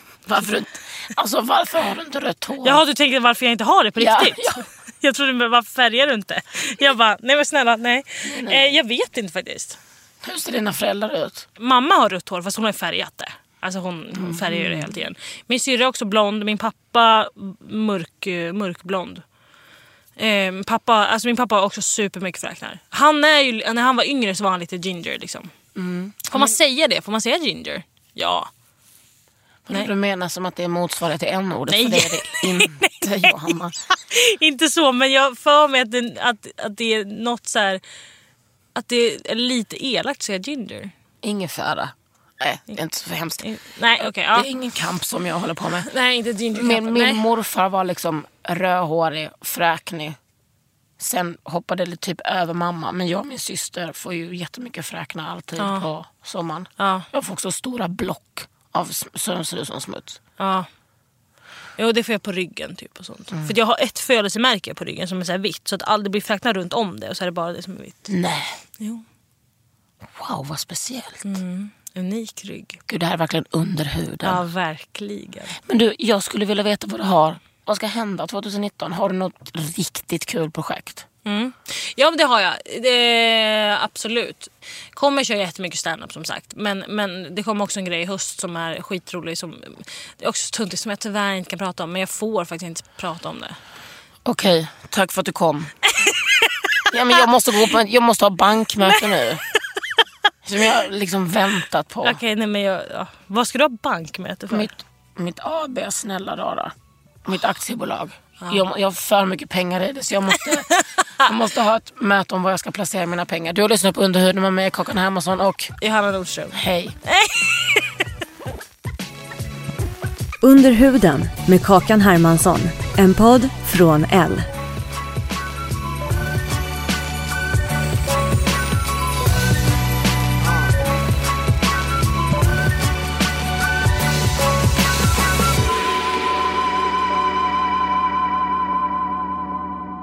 Varför, du inte- alltså, varför har du inte rött hår? Jaha du tänkte varför jag inte har det på Ja, riktigt? ja. Jag trodde men varför färgar du inte? Jag bara, nej men snälla nej. Eh, jag vet inte faktiskt. Hur ser dina föräldrar ut? Mamma har rött hår fast hon har ju färgat det. Alltså hon, hon färgar ju det hela tiden. Min syrra är också blond, min pappa mörk, eh, mörkblond. Eh, pappa, alltså min pappa har också supermycket fräknar. Han är ju, när han var yngre så var han lite ginger liksom. Får man säga det? Får man säga ginger? Ja. Nej. Nej. Du menar som att det är motsvarighet till n-ordet? Nej. För det är det inte Johanna. Inte så, men jag för mig att det, att, att det är något så här... Att det är lite elakt att säga ginger. Eh, Ingefära. Nej, det är inte så hemskt. Nej, okej. Det ja. är ingen kamp som jag håller på med. Nej, inte ginger. Min, Nej. min morfar var liksom rödhårig, fräknig. Sen hoppade det typ över mamma. Men jag och min syster får ju jättemycket fräknar alltid på sommaren. Ja. Jag får också stora block av sm- som ser ut som smuts. Ja. Jo, det får jag på ryggen typ och sånt. För jag har ett födelsemärke på ryggen som är så här vitt. Så att all, det blir fräknar runt om det och så är det bara det som är vitt. Nej. Jo. Wow, vad speciellt. Mm. Unik rygg. Gud, det här är verkligen under huden. Ja, verkligen. Men du, jag skulle vilja veta vad du har. Vad ska hända 2019? Har du något riktigt kul projekt? Mm. Ja men det har jag. Det, absolut. Kommer köra jättemycket standup som sagt. Men, men det kommer också en grej i höst som är skitrolig. Som, det är också tuntigt som jag tyvärr inte kan prata om. Men jag får faktiskt inte prata om det. Okej, tack för att du kom. ja, men jag, måste gå på en, jag måste ha bankmöte nu. Som jag liksom väntat på. Okej nej men jag, ja. Vad ska du ha bankmöte för? Mitt, mitt AB, snälla rara. Mitt aktiebolag. Jag, jag har för mycket pengar i det så jag måste, jag måste ha ett möte om var jag ska placera mina pengar. Du har lyssnat på Underhuden med mig, Kakan Hermansson och Johanna Nordström. hej. Under huden med Kakan Hermansson. En podd från L.